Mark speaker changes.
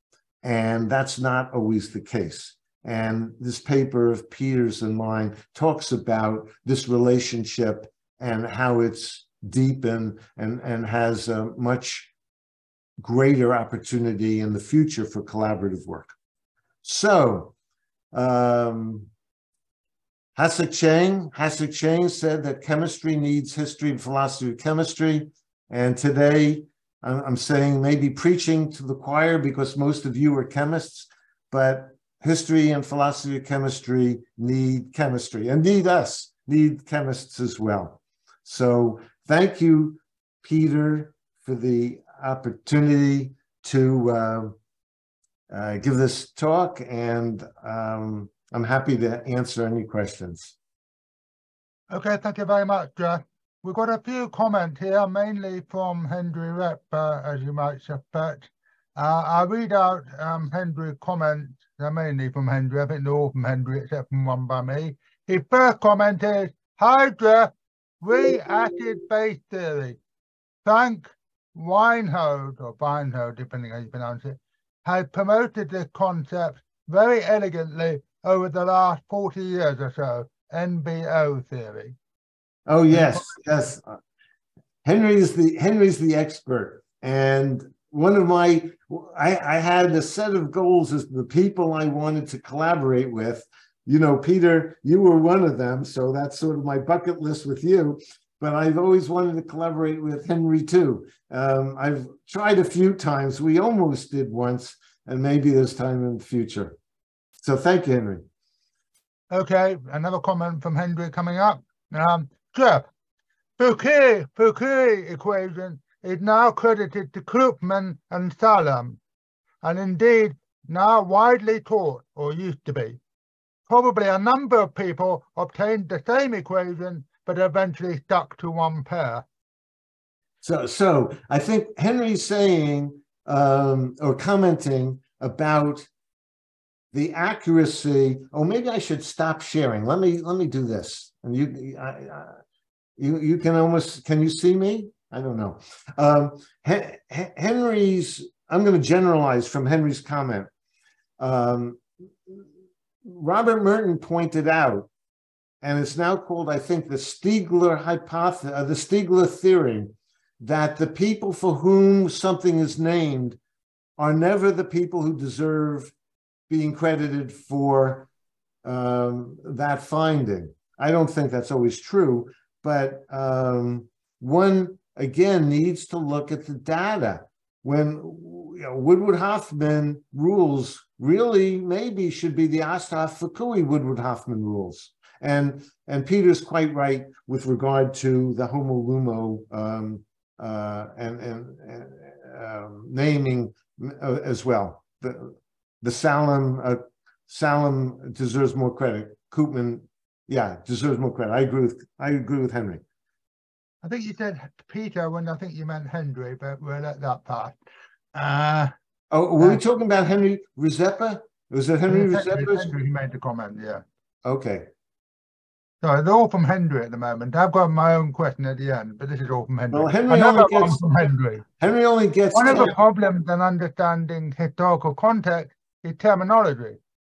Speaker 1: And that's not always the case. And this paper of Peter's and mine talks about this relationship and how it's deep and, and, and has a much greater opportunity in the future for collaborative work. So, um, Hasok Chang, Hasok Chang said that chemistry needs history and philosophy of chemistry. And today I'm saying maybe preaching to the choir because most of you are chemists, but history and philosophy of chemistry need chemistry and need us, need chemists as well. So thank you, Peter, for the opportunity to uh, uh, give this talk, and um, I'm happy to answer any questions.
Speaker 2: Okay, thank you very much. Uh, we've got a few comments here, mainly from Henry Rzepa, uh, as you might suspect. Uh, I'll read out um, Henry's comments, they're mainly from Henry, I think they're all from Henry, except from one by me. His first comment is, Hydra, re-acid base theory. Frank Weinhold, or Weinhold, depending how you pronounce it, has promoted this concept very elegantly over the last 40 years or so, NBO theory.
Speaker 1: Oh yes, yes. Henry's the Henry's the expert. And one of my I, I had a set of goals as the people I wanted to collaborate with. You know, Peter, you were one of them. So that's sort of my bucket list with you but I've always wanted to collaborate with Henry too. Um, I've tried a few times. We almost did once, and maybe this time in the future. So thank you, Henry.
Speaker 2: Okay, another comment from Henry coming up. Um, Jeff, Fouquet, Fouquet equation is now credited to Klopman and Salem, and indeed now widely taught, or used to be. Probably a number of people obtained the same equation but eventually stuck to one pair.
Speaker 1: So, so I think Henry's saying um, or commenting about the accuracy. Oh, maybe I should stop sharing. Let me let me do this, and you, I, I, you, you can almost can you see me? I don't know. Um, Henry's. I'm going to generalize from Henry's comment. Um, Robert Merton pointed out and it's now called, I think, the Stigler hypothesis, uh, the Stigler theory, that the people for whom something is named are never the people who deserve being credited for um, that finding. I don't think that's always true, but um, one again needs to look at the data. When you know, Woodward Hoffmann rules really maybe should be the Oosterhoff Fukui Woodward Hoffmann rules. And, and Peter's quite right with regard to the Homo Lumo um, uh, and, and, and um, naming uh, as well. The, the Salem, uh, Salem deserves more credit. Koopman, yeah, deserves more credit. I agree with, I agree with Henry.
Speaker 2: I think you said Peter when I think you meant Henry, but we'll let that pass. Uh,
Speaker 1: Oh, were we talking about Henry Rzepa? Was it Henry Rzepa?
Speaker 2: Henry made the comment, yeah.
Speaker 1: Okay,
Speaker 2: So they're all from Henry at the moment. I've got my own question at the end, but this is all from Henry.
Speaker 1: Well, Henry
Speaker 2: Another
Speaker 1: only gets-
Speaker 2: from Henry.
Speaker 1: Henry only gets,
Speaker 2: One of the problems in understanding historical context is terminology.